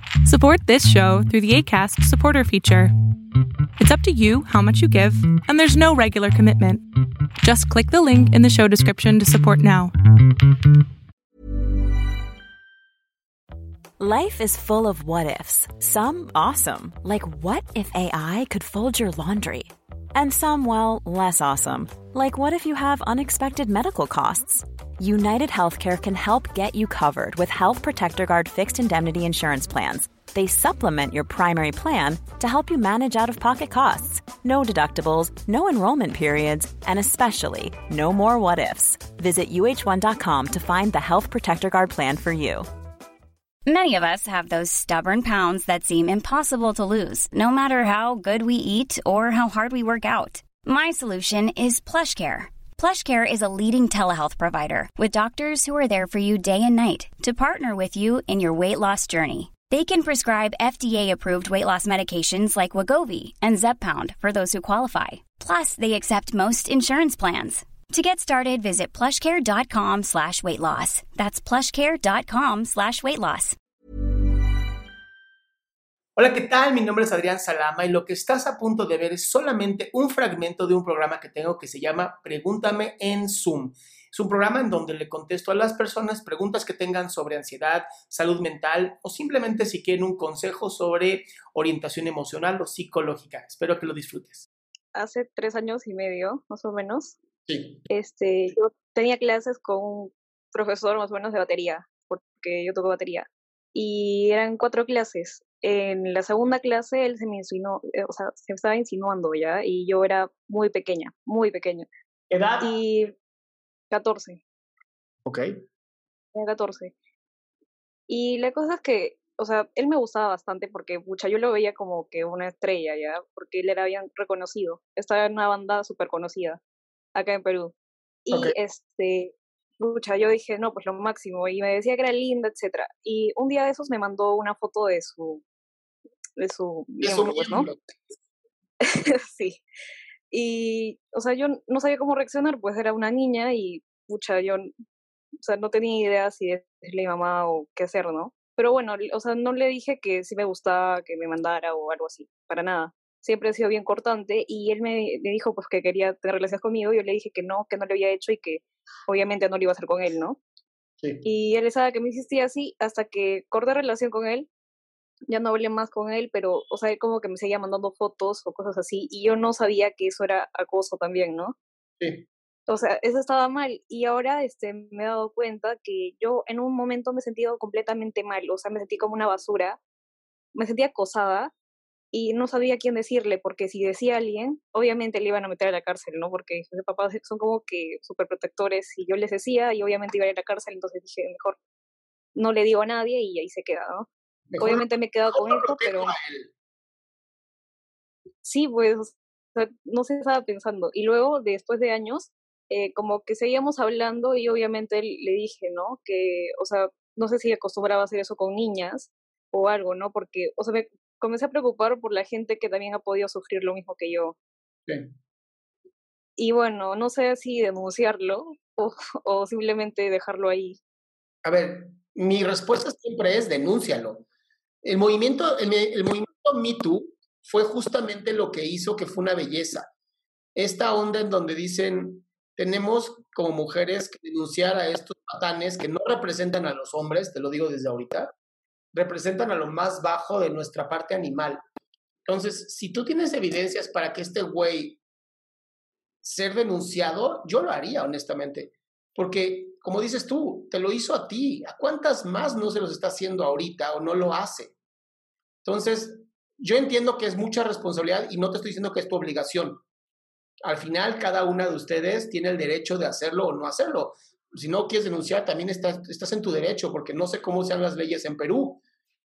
Support this show through the ACAST supporter feature. It's up to you how much you give, and there's no regular commitment. Just click the link in the show description to support now. Life is full of what ifs, some awesome, like what if AI could fold your laundry? And some, well, less awesome, like what if you have unexpected medical costs? United Healthcare can help get you covered with Health Protector Guard fixed indemnity insurance plans. They supplement your primary plan to help you manage out of pocket costs. No deductibles, no enrollment periods, and especially no more what ifs. Visit uh1.com to find the Health Protector Guard plan for you. Many of us have those stubborn pounds that seem impossible to lose, no matter how good we eat or how hard we work out. My solution is PlushCare. PlushCare is a leading telehealth provider with doctors who are there for you day and night to partner with you in your weight loss journey. They can prescribe FDA-approved weight loss medications like Wagovi and Zepbound for those who qualify. Plus, they accept most insurance plans. To get started, visit plushcare.com slash weight loss. That's plushcare.com slash weight loss. Hola, ¿qué tal? Mi nombre es Adrián Salama y lo que estás a punto de ver es solamente un fragmento de un programa que tengo que se llama Pregúntame en Zoom. Es un programa en donde le contesto a las personas preguntas que tengan sobre ansiedad, salud mental o simplemente si quieren un consejo sobre orientación emocional o psicológica. Espero que lo disfrutes. Hace tres años y medio, más o menos, Sí. este, yo tenía clases con un profesor más o menos de batería, porque yo toco batería. Y eran cuatro clases. En la segunda clase él se me insinuó, eh, o sea, se estaba insinuando ya, y yo era muy pequeña, muy pequeña. ¿Edad? Y 14, Ok. tenía 14. Y la cosa es que, o sea, él me gustaba bastante porque, pucha, yo lo veía como que una estrella, ¿ya? Porque él era bien reconocido. Estaba en una banda súper conocida acá en Perú. Y este, pucha, yo dije, no, pues lo máximo. Y me decía que era linda, etcétera. Y un día de esos me mandó una foto de su, de su miembro, pues, ¿no? sí. Y, o sea, yo no sabía cómo reaccionar, pues era una niña y, pucha, yo, o sea, no tenía idea si decirle a mi mamá o qué hacer, ¿no? Pero bueno, o sea, no le dije que sí me gustaba que me mandara o algo así, para nada. Siempre he sido bien cortante y él me, me dijo pues que quería tener relaciones conmigo yo le dije que no, que no lo había hecho y que obviamente no lo iba a hacer con él, ¿no? Sí. Y él sabe que me insistía así hasta que corté relación con él. Ya no hablé más con él, pero, o sea, él como que me seguía mandando fotos o cosas así. Y yo no sabía que eso era acoso también, ¿no? Sí. O sea, eso estaba mal. Y ahora este, me he dado cuenta que yo en un momento me he sentido completamente mal. O sea, me sentí como una basura. Me sentí acosada y no sabía quién decirle, porque si decía a alguien, obviamente le iban a meter a la cárcel, ¿no? Porque sus papás son como que súper protectores y yo les decía y obviamente iba a ir a la cárcel, entonces dije, mejor no le digo a nadie y ahí se queda, ¿no? Mejor- obviamente me he quedado con esto, pero sí, pues, o sea, no se estaba pensando. Y luego, después de años, eh, como que seguíamos hablando y obviamente le dije, ¿no? Que, o sea, no sé si acostumbraba a hacer eso con niñas o algo, ¿no? Porque, o sea, me comencé a preocupar por la gente que también ha podido sufrir lo mismo que yo. Sí. Y bueno, no sé si denunciarlo o, o simplemente dejarlo ahí. A ver, mi respuesta siempre es denúncialo. El movimiento, el, el movimiento Me Too fue justamente lo que hizo que fue una belleza. Esta onda en donde dicen, tenemos como mujeres que denunciar a estos patanes que no representan a los hombres, te lo digo desde ahorita, representan a lo más bajo de nuestra parte animal. Entonces, si tú tienes evidencias para que este güey ser denunciado, yo lo haría, honestamente. Porque, como dices tú, te lo hizo a ti. ¿A cuántas más no se los está haciendo ahorita o no lo hace? Entonces, yo entiendo que es mucha responsabilidad y no te estoy diciendo que es tu obligación. Al final, cada una de ustedes tiene el derecho de hacerlo o no hacerlo. Si no quieres denunciar, también estás, estás en tu derecho, porque no sé cómo sean las leyes en Perú,